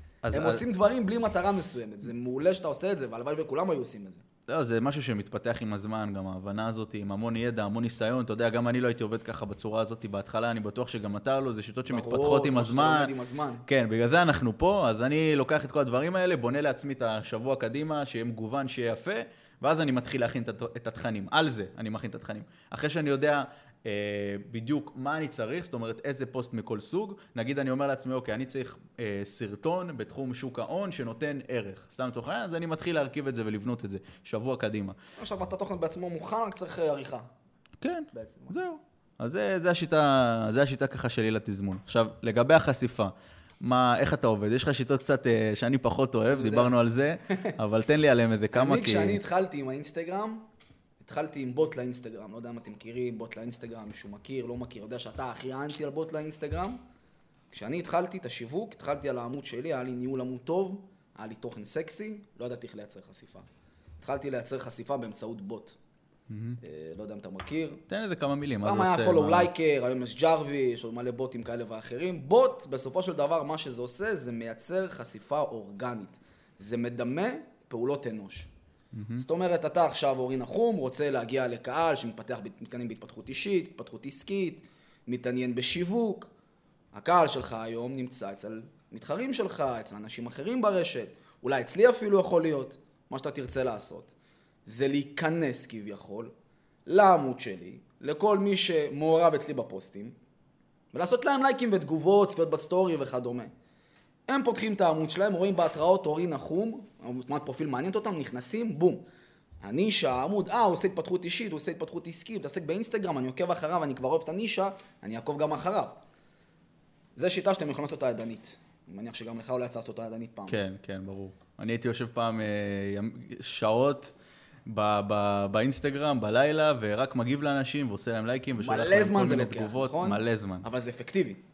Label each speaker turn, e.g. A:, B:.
A: הם
B: אז-
A: עושים דברים בלי מטרה מסוימת. זה מעולה שאתה עושה את זה, והלוואי וכולם היו עושים את זה.
B: לא, זה משהו שמתפתח עם הזמן, גם ההבנה הזאת, עם המון ידע, המון ניסיון, אתה יודע, גם אני לא הייתי עובד ככה בצורה הזאת בהתחלה, אני בטוח שגם אתה לא, זה שיטות
A: ברור,
B: שמתפתחות
A: זה
B: עם
A: מה
B: הזמן.
A: לומד עם הזמן.
B: כן, בגלל זה אנחנו פה, אז אני לוקח את כל הדברים האלה, בונה לעצמי את השבוע קדימה, שיהיה מגוון, שיהיה יפה, ואז אני מתחיל להכין את הת- את התכנים. על זה אני מכין את התכנים. אחרי שאני יודע בדיוק מה אני צריך, זאת אומרת איזה פוסט מכל סוג, נגיד אני אומר לעצמי, אוקיי, אני צריך אה, סרטון בתחום שוק ההון שנותן ערך. סתם לצורך העניין, אז אני מתחיל להרכיב את זה ולבנות את זה שבוע קדימה.
A: עכשיו, התוכן בעצמו מוכן, רק צריך אה, עריכה.
B: כן,
A: בעצם.
B: זהו. אז זה, זה, השיטה, זה השיטה ככה שלי לתזמון. עכשיו, לגבי החשיפה, מה, איך אתה עובד? יש לך שיטות קצת אה, שאני פחות אוהב, דיברנו על זה, אבל תן לי עליהם איזה כמה,
A: אני,
B: כי...
A: כשאני התחלתי עם האינסטגרם, התחלתי עם בוט לאינסטגרם. לא יודע אם אתם מכירים, בוט לאינסטגרם, מישהו מכיר, לא מכיר, יודע שאתה הכי אנטי על בוט לאינסטגרם. כשאני התחלתי את השיווק, התחלתי על העמוד שלי, היה לי ניהול עמוד טוב, היה לי תוכן סקסי, לא ידעתי איך לייצר חשיפה. התחלתי לייצר חשיפה באמצעות בוט. אה, לא יודע אם אתה מכיר.
B: תן לזה כמה מילים.
A: פעם היה פולו לייקר, היום יש ג'רווי, יש עוד מלא בוטים כאלה ואחרים. בוט, בסופו של דבר, מה שזה עושה, זה מייצר חשיפה אורגנית. זה מדמה פעולות אנוש. זאת אומרת, אתה עכשיו אורי נחום, רוצה להגיע לקהל שמתפתח, מתקדם בהתפתחות אישית, התפתחות עסקית, מתעניין בשיווק. הקהל שלך היום נמצא אצל מתחרים שלך, אצל אנשים אחרים ברשת, אולי אצלי אפילו יכול להיות, מה שאתה תרצה לעשות. זה להיכנס כביכול לעמוד שלי, לכל מי שמעורב אצלי בפוסטים, ולעשות להם לייקים ותגובות, צפיות בסטורי וכדומה. הם פותחים את העמוד שלהם, רואים בהתראות אורי נחום, תמונת פרופיל מעניינת אותם, נכנסים, בום. הנישה, העמוד, אה, הוא עושה התפתחות אישית, הוא עושה התפתחות עסקית, הוא מתעסק באינסטגרם, אני עוקב אחריו, אני כבר אוהב את הנישה, אני אעקוב גם אחריו. זו שיטה שאתם יכולים לעשות אותה ידנית. אני מניח שגם לך אולי יצא לעשות אותה ידנית פעם.
B: כן, כן, ברור. אני הייתי יושב פעם אה, שעות ב- ב- באינסטגרם, בלילה, ורק מגיב לאנשים ועושה להם לייקים ושולח
A: מלא
B: להם
A: זמן
B: כל
A: זה
B: מיני
A: לוקח,
B: תגובות.
A: נכון?
B: מלא זמן.
A: אבל זה אפקטיבי.